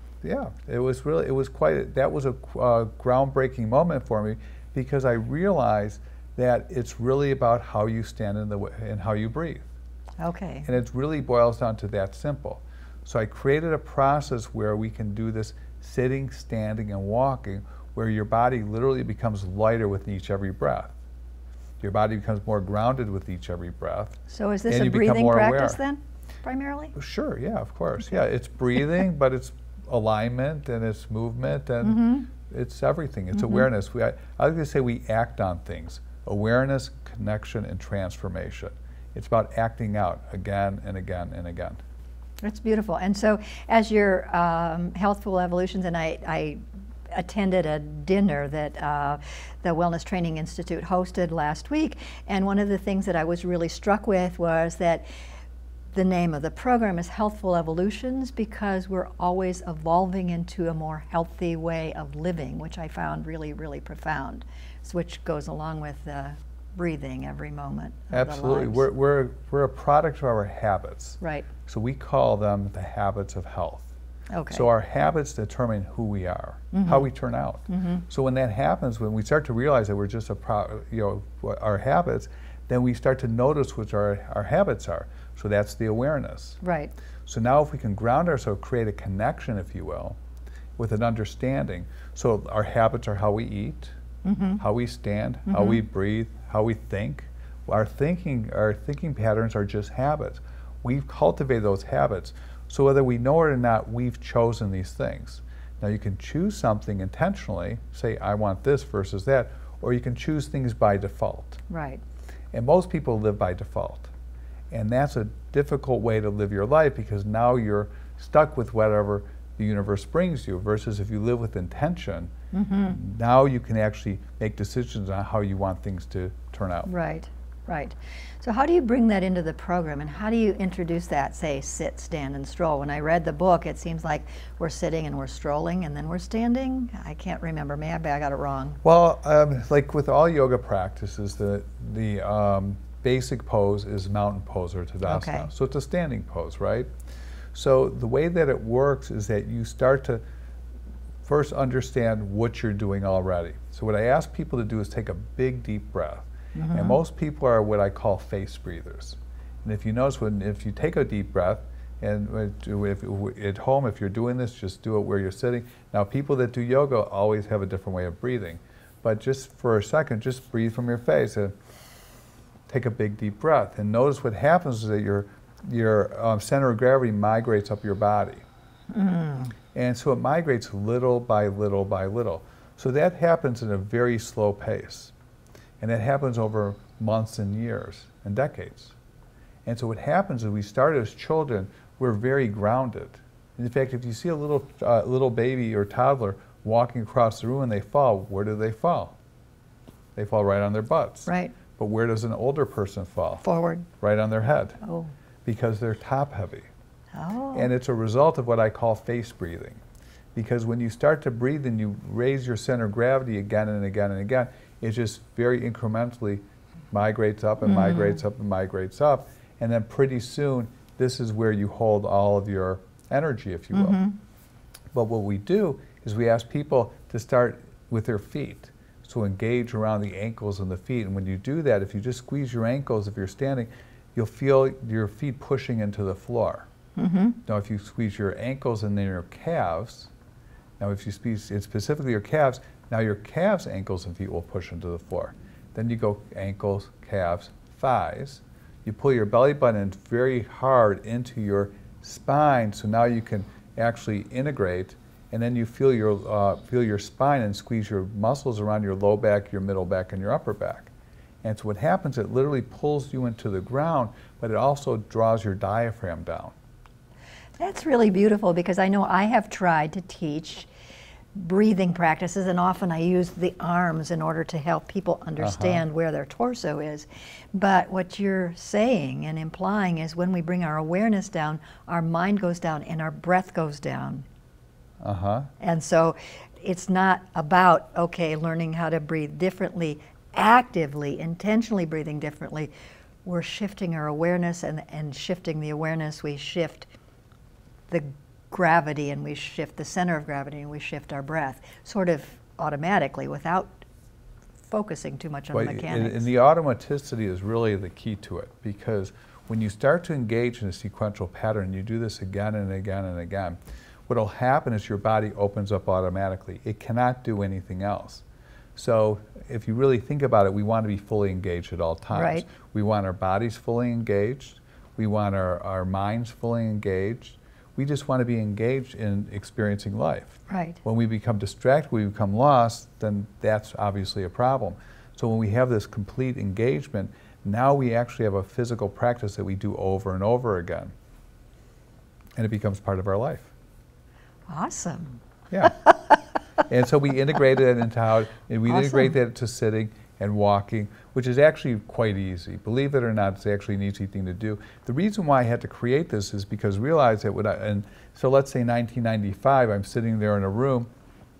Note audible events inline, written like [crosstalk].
Yeah, it was really, it was quite, a, that was a uh, groundbreaking moment for me because I realized that it's really about how you stand in the way and how you breathe. Okay. And it really boils down to that simple. So I created a process where we can do this sitting, standing, and walking, where your body literally becomes lighter with each every breath. Your body becomes more grounded with each every breath. So is this a breathing practice aware. then, primarily? Sure, yeah, of course. Okay. Yeah, it's breathing, but it's alignment and it's movement and mm -hmm. it's everything. It's mm -hmm. awareness. We, I, I like to say we act on things. Awareness, connection, and transformation. It's about acting out again and again and again. That's beautiful. And so, as your um, Healthful Evolutions, and I, I attended a dinner that uh, the Wellness Training Institute hosted last week, and one of the things that I was really struck with was that the name of the program is Healthful Evolutions because we're always evolving into a more healthy way of living, which I found really, really profound, which goes along with the breathing every moment. Absolutely. We're, we're, we're a product of our habits. Right. So we call them the habits of health. Okay. So our habits determine who we are, mm -hmm. how we turn out. Mm -hmm. So when that happens, when we start to realize that we're just a pro, you know, our habits, then we start to notice what our, our habits are. So that's the awareness. Right. So now if we can ground ourselves, create a connection, if you will, with an understanding. So our habits are how we eat, mm -hmm. how we stand, how we mm-hmm. breathe, how we think. Our thinking, our thinking patterns are just habits. We've cultivated those habits. So whether we know it or not, we've chosen these things. Now you can choose something intentionally, say I want this versus that, or you can choose things by default. Right. And most people live by default. And that's a difficult way to live your life because now you're stuck with whatever the universe brings you versus if you live with intention, mm -hmm. now you can actually make decisions on how you want things to turn out. Right. Right. So how do you bring that into the program and how do you introduce that, say, sit, stand, and stroll? When I read the book, it seems like we're sitting and we're strolling and then we're standing. I can't remember. Maybe I got it wrong. Well, um, like with all yoga practices, the, the um, basic pose is mountain pose or Tadasana. Okay. So it's a standing pose, right? So the way that it works is that you start to first understand what you're doing already. So what I ask people to do is take a big deep breath. Mm -hmm. And mm-hmm. most people are what I call face breathers. And if you notice, when if you take a deep breath, and if, at home, if you're doing this, just do it where you're sitting. Now, people that do yoga always have a different way of breathing. But just for a second, just breathe from your face and take a big deep breath. And notice what happens is that your, your um, center of gravity migrates up your body. Mm. And so it migrates little by little by little. So that happens in a very slow pace. And that happens over months and years and decades. And so what happens is we start as children, we're very grounded. In fact, if you see a little, uh, little baby or toddler walking across the room and they fall, where do they fall? They fall right on their butts. Right. But where does an older person fall? Forward. Right on their head. Oh. Because they're top heavy. Oh. And it's a result of what I call face breathing. Because when you start to breathe and you raise your center of gravity again and again and again, it just very incrementally migrates up and mm. migrates up and migrates up. And then pretty soon, this is where you hold all of your energy, if you will. Mm -hmm. But what we do is we ask people to start with their feet. So engage around the ankles and the feet. And when you do that, if you just squeeze your ankles, if you're standing, you'll feel your feet pushing into the floor. Mm -hmm. Now, if you squeeze your ankles and then your calves, now if you squeeze it's specifically your calves, now your calves, ankles, and feet will push into the floor. Then you go ankles, calves, thighs. You pull your belly button very hard into your spine, so now you can actually integrate and then you feel your, uh, feel your spine and squeeze your muscles around your low back, your middle back, and your upper back. And so what happens, it literally pulls you into the ground, but it also draws your diaphragm down. That's really beautiful because I know I have tried to teach breathing practices and often I use the arms in order to help people understand uh-huh. where their torso is. But what you're saying and implying is when we bring our awareness down, our mind goes down and our breath goes down. Uh-huh. And so it's not about, okay, learning how to breathe differently, actively, intentionally breathing differently. We're shifting our awareness, and, and shifting the awareness, we shift the gravity and we shift the center of gravity and we shift our breath sort of automatically without focusing too much on well, the mechanics. And the automaticity is really the key to it because when you start to engage in a sequential pattern, you do this again and again and again, what will happen is your body opens up automatically. It cannot do anything else. So if you really think about it, we want to be fully engaged at all times. Right. We want our bodies fully engaged. We want our, our minds fully engaged. We just want to be engaged in experiencing life. Right. When we become distracted, we become lost, then that's obviously a problem. So when we have this complete engagement, now we actually have a physical practice that we do over and over again. And it becomes part of our life. Awesome. Yeah. [laughs] [laughs] and so we integrated it into how, and we awesome. integrate that to sitting and walking, which is actually quite easy. Believe it or not, it's actually an easy thing to do. The reason why I had to create this is because realize that when I, and so let's say 1995, I'm sitting there in a room,